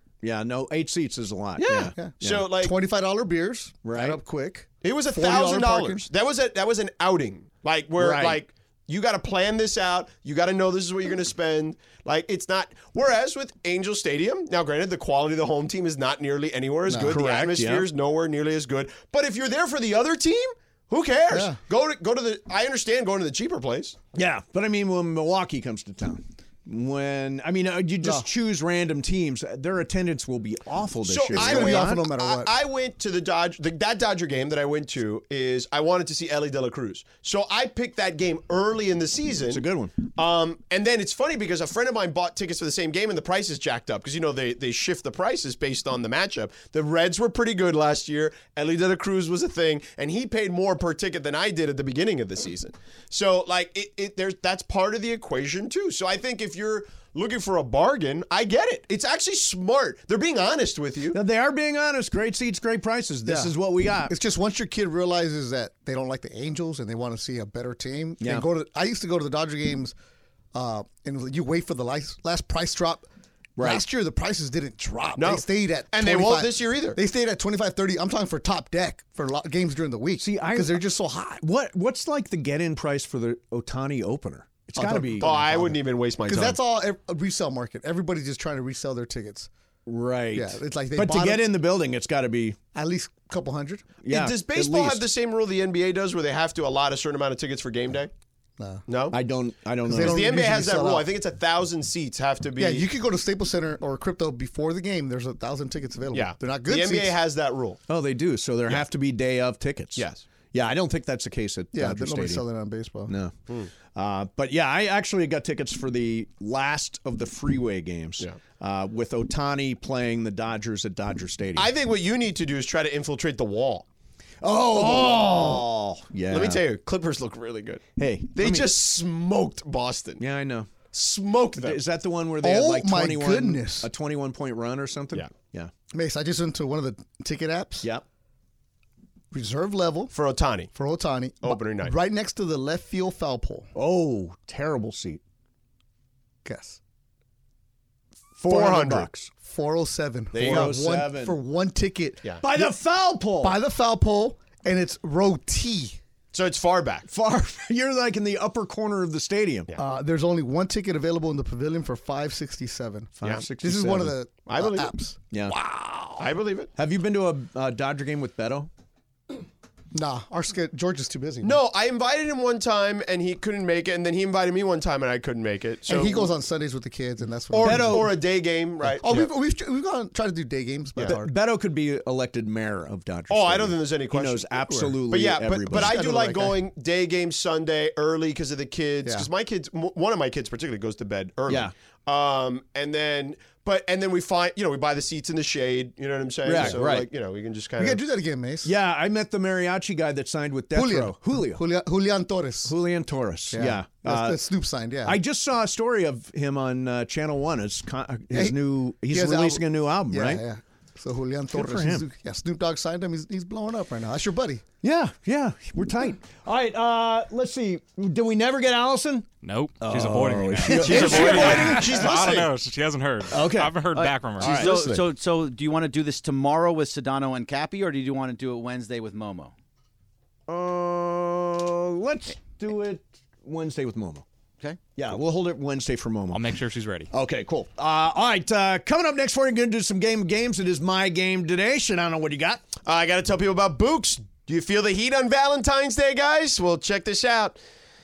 Yeah, no, eight seats is a lot. Yeah. Yeah, So like twenty five dollar beers. Right. Add up quick. It was $40 a thousand parking. dollars. That was a that was an outing. Like where Right. like you got to plan this out. You got to know this is what you're going to spend. Like it's not. Whereas with Angel Stadium, now granted, the quality of the home team is not nearly anywhere as good. the Correct, atmosphere yeah. is nowhere nearly as good. But if you're there for the other team, who cares? Yeah. Go to go to the. I understand going to the cheaper place. yeah. But I mean, when Milwaukee comes to town. When I mean, uh, you just No. choose random teams. uh, Their attendance will be awful this So year. I will it went, not? awful no matter I- what. I, went to the Dodge. The, that Dodger game that I went to is I wanted to see Ellie De La Cruz. So I picked that game early in the season. It's a good one. Um, and then it's funny because a friend of mine bought tickets for the same game and the prices jacked up because you know they they shift the prices based on the matchup. The Reds were pretty good last year. Ellie De La Cruz was a thing, and he paid more per ticket than I did at the beginning of the season. So like it, it there's that's part of the equation too. So I think if you're looking for a bargain, I get it. It's actually smart. They're being honest with you. Now, they are being honest. Great seats, great prices. This Yeah. is what we got. It's just once your kid realizes that they don't like the Angels and they want to see a better team, they Yeah. go to. I used to go to the Dodger games, uh, and you wait for the last, last price drop. Right. Last year the prices didn't drop. No. They stayed at And they won't 25 this year either. They stayed at 25 30. I'm talking for top deck for lo- games during the week. See, I- because they're just so hot. What what's like the get in price for the Otani opener? It's Oh, got to don't- be Oh, I wouldn't even waste my time. Because that's all ev- a resale market. Everybody's just trying to resell their tickets. right. Yeah, it's like they but to bought get it- in the building, it's got to be At least a couple hundred. yeah. Does at baseball have least. the same rule the NBA does where they have to allot a certain amount of tickets for game day? No. No? I don't. I don't know. they the don't NBA usually has that sell rule. out. I think it's a thousand seats have to be. Yeah, you could go to Staples Center or Crypto before the game. There's a thousand tickets available. Yeah. They're not good The seats. NBA has that rule. oh, they do. So there have to be day of tickets. Yes. Yeah, I don't think that's the case at uh, yeah, Dodger they're nobody's Stadium. selling on baseball. No. Hmm. Uh, but yeah, I actually got tickets for the last of the freeway games uh, with Otani playing the Dodgers at Dodger Stadium. I think what you need to do is try to infiltrate the wall. Oh. Oh. yeah. Let me tell you, Clippers look really good. Hey, They let me- just smoked Boston. Yeah, I know. Smoked them. Is that the one where they had Oh, like my 21 goodness. a 21 point run or something? Yeah. Yeah. Mace, I just went to one of the ticket apps. Yep. Reserve level for Otani. For Otani. Opening night. Right next to the left field foul pole. Oh, terrible seat. Guess. 400. bucks. 407. There you for go. one- 407. for one ticket. Yeah. By the foul pole. By the foul pole, and it's row T. So it's far back. Far, you're like in the upper corner of the stadium. Uh, there's only one ticket available in the pavilion for 567. This is one of the I uh, believe it. apps. Yeah. Wow. I believe it. Have you been to a uh, Dodger game with Beto? Nah, our sch- George is too busy. No, I invited him one time and he couldn't make it, and then he invited me one time and I couldn't make it. So and he goes on Sundays with the kids, and that's what or, he does. or a day game, right? Oh, Yeah. we've, we've we've gone try to do day games, but Be- it's hard. Beto could be elected mayor of Dodger. Oh, I Stadium. don't think there's any question. He knows absolutely. But yeah, everybody. but, but I do like going. going day game Sunday early because of the kids. Yeah. Because my kids, m- one of my kids particularly goes to bed early. Yeah. Um, and then, but and then we find, you know, we buy the seats in the shade. You know what I'm saying? Right, so right. Like, you know, we can just kind We of. gotta do that again, Mace. Yeah, I met the mariachi guy that signed with Death Julian. Row. Julio. Julia, Julian Torres. Julian Torres. Yeah. That's, Uh, that's Snoop signed. Yeah, I just saw a story of him on uh, Channel One. His con- uh, his Hey, new he he's has an releasing album. a new album, yeah, right? Yeah. So Julian Good Torres. for he's- him. Yeah, Snoop Dogg signed him. He's, he's blowing up right now. That's your buddy. yeah, yeah. We're tight. All right, uh, let's see. Did we never get Allison? Nope. She's avoiding me. Oh, now. she- She's she's avoiding avoiding it. it. She's I don't listening. know. She hasn't heard. Okay. I haven't heard All right. back from her. So- so, so, do you want to do this tomorrow with Sedano and Cappy, or do you want to do it Wednesday with Momo? Uh, let's do it Wednesday with Momo. Okay. Yeah, we'll hold it Wednesday for Momo. I'll make sure she's ready. Okay, cool. Uh, all right, uh, coming up next, we're going to do some game of games. It is my game today. Shit, I don't know what you got. Uh, I got to tell people about Books. Do you feel the heat on Valentine's Day, guys? Well, check this out.